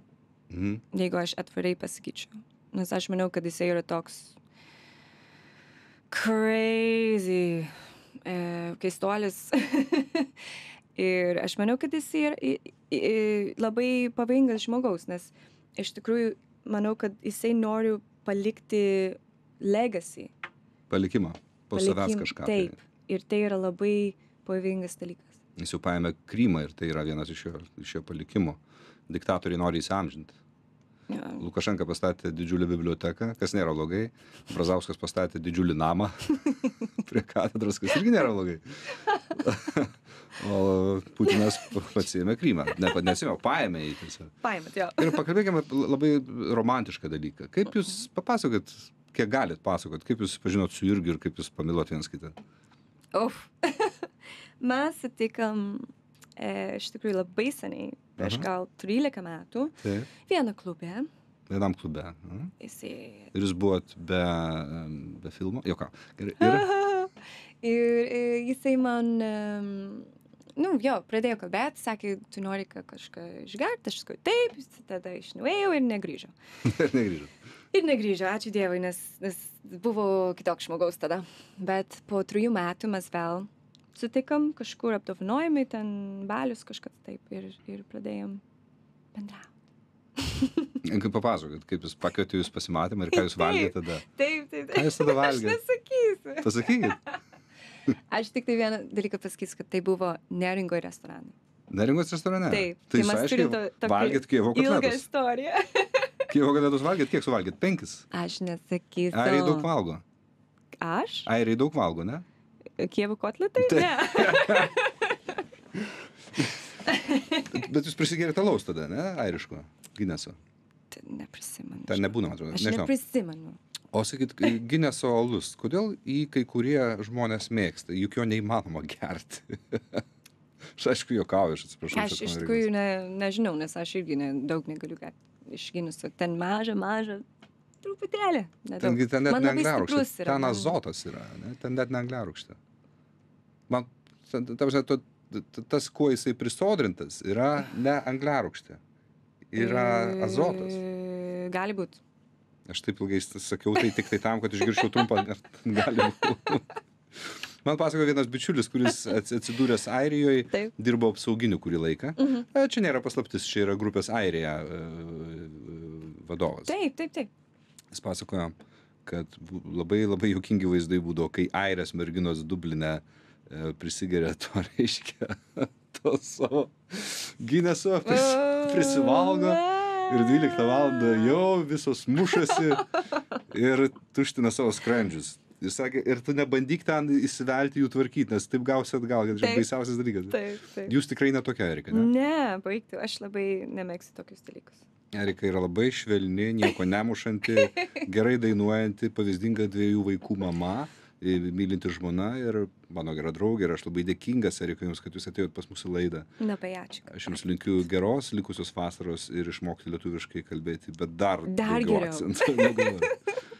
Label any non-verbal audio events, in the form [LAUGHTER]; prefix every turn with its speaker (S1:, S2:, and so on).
S1: Mhm.
S2: jeigu aš atvirai pasakyčiau. Nes aš manau, kad jisai yra toks crazy e, keistuolis. [LAUGHS] ir aš manau, kad jis yra i, i, labai pavojingas žmogaus, nes iš tikrųjų manau, kad jisai nori palikti legacy.
S1: Palikimą. Po savęs
S2: Palikim-
S1: kažką.
S2: Taip. Ir tai yra labai pavojingas dalykas.
S1: Jis jau paėmė Krymą ir tai yra vienas iš jo, iš jo palikimų. Diktatoriai nori įsiamžinti.
S2: Ja.
S1: Lukašenka pastatė didžiulę biblioteką, kas nėra blogai. Brazauskas pastatė didžiulį namą [LAUGHS] prie katedros, kas irgi nėra blogai. [LAUGHS] o Putinas pasiėmė Krymą. Ne, nesėmė, paėmė jį tiesiog.
S2: Paėmėt jo.
S1: Ir pakalbėkime labai romantišką dalyką. Kaip jūs papasakot, kiek galit pasakot, kaip jūs pažinot su Jurgiu ir kaip jūs pamilot vienas kitą?
S2: Uf. [LAUGHS] Mes sutikom e, iš tikrųjų labai seniai, prieš gal 13 metų,
S1: Taip.
S2: vieną klubę.
S1: Vienam klube. Mhm.
S2: Jisai.
S1: Ir jūs buvot be, be filmo? Jo ką. Ir, ir
S2: ir e, jisai man, em, nu jo, pradėjo kalbėti, sakė, tu nori ka- kažką išgerti, aš sakau, taip, tada išnuėjau ir negrįžau.
S1: negrįžo. [LAUGHS]
S2: Ir negrįžo, ačiū Dievui, nes, nes buvo kitoks žmogaus tada. Bet po trijų metų mes vėl sutikom kažkur apdovanojimai, ten balius kažkas taip ir, ir pradėjom bendrauti. [LAUGHS]
S1: Kaip papasakot, kaip jūs pakvietė jūs pasimatymą ir ką jūs
S2: Taip.
S1: valgėte tada?
S2: Taip, taip,
S1: Ką jūs tada [LAUGHS]
S2: Aš
S1: valgėt?
S2: nesakysiu.
S1: Pasakykit. [LAUGHS]
S2: Aš tik tai vieną dalyką pasakysiu, kad tai buvo neringoje restoranai.
S1: Neringos restorane?
S2: Taip,
S1: Tai
S2: tai mes
S1: aiškiai,
S2: turim to-
S1: valgėt Kievo
S2: Ilgą istoriją.
S1: Kotletus valgėt? Kiek suvalgėt? Penkis.
S2: Aš nesakysiu.
S1: Airiai daug valgo.
S2: Aš?
S1: Airiai daug valgo, ne?
S2: Kievo kotletai?
S1: Taip.
S2: Ne. [LAUGHS]
S1: Bet jūs prisigėrėte laus tada, ne? Airiško. Gineso.
S2: Neprisimenu.
S1: Ten nebūna, man atrodo.
S2: Aš
S1: Nežinau.
S2: neprisimenu.
S1: O sakyt, Gineso alus, kodėl jį kai kurie žmonės mėgsta, juk jo neįmanoma gerti. [LAUGHS] aš aišku, juokauju, aš atsiprašau.
S2: Aš iš tikrųjų ne, nežinau, nes aš irgi ne, daug negaliu gerti iš ginuso. Ten maža, maža, truputėlį.
S1: Tengi ten net
S2: stiprus yra,
S1: Ten azotas yra, ne? ten net neangliarūkštė. Man, ta prasme, to- ta- tas, kuo jisai prisodrintas, yra ne angliarūkštė. Yra azotas.
S2: E, Gali būti.
S1: Aš taip ilgai sakiau tai tik tai tam, kad išgirščiau trumpą [LAUGHS] gali būt. Man pasakojo vienas bičiulis, kuris [LAUGHS] ats- atsidūręs Airijoje,
S2: Taip.
S1: dirbo apsauginiu kurį laiką.
S2: Mhm.
S1: E, Čia nėra paslaptis, čia yra grupės Airija e, e, vadovas.
S2: Taip, taip, taip.
S1: Jis pasakojo, kad labai labai juokingi vaizdai būdavo, kai airės merginos Dubline e, prisigeria to, [LAUGHS] reiškia, to savo gineso, pris, prisivalgo ir 12 val. jau visos mušasi ir tuština savo skrandžius. Ir sakė ir tu nebandyk ten įsivelti jų tvarkyt nes taip gausi atgal kad čia baisiausias dalykas
S2: Taip, taip.
S1: jūs tikrai ne tokia erika ne
S2: Ne, baigti, aš labai nemėgstu tokius dalykus.
S1: erika yra labai švelni nieko nemušanti [LAUGHS] gerai dainuojanti pavyzdinga dviejų vaikų mama mylinti žmona ir mano gera draugė ir aš labai dėkingas erika jums kad jūs atėjot pas mūsų laidą
S2: Labai ačiū.
S1: aš jums linkiu geros likusios vasaros ir išmokti lietuviškai kalbėti bet dar
S2: Dar geriau.
S1: akcentų. [LAUGHS]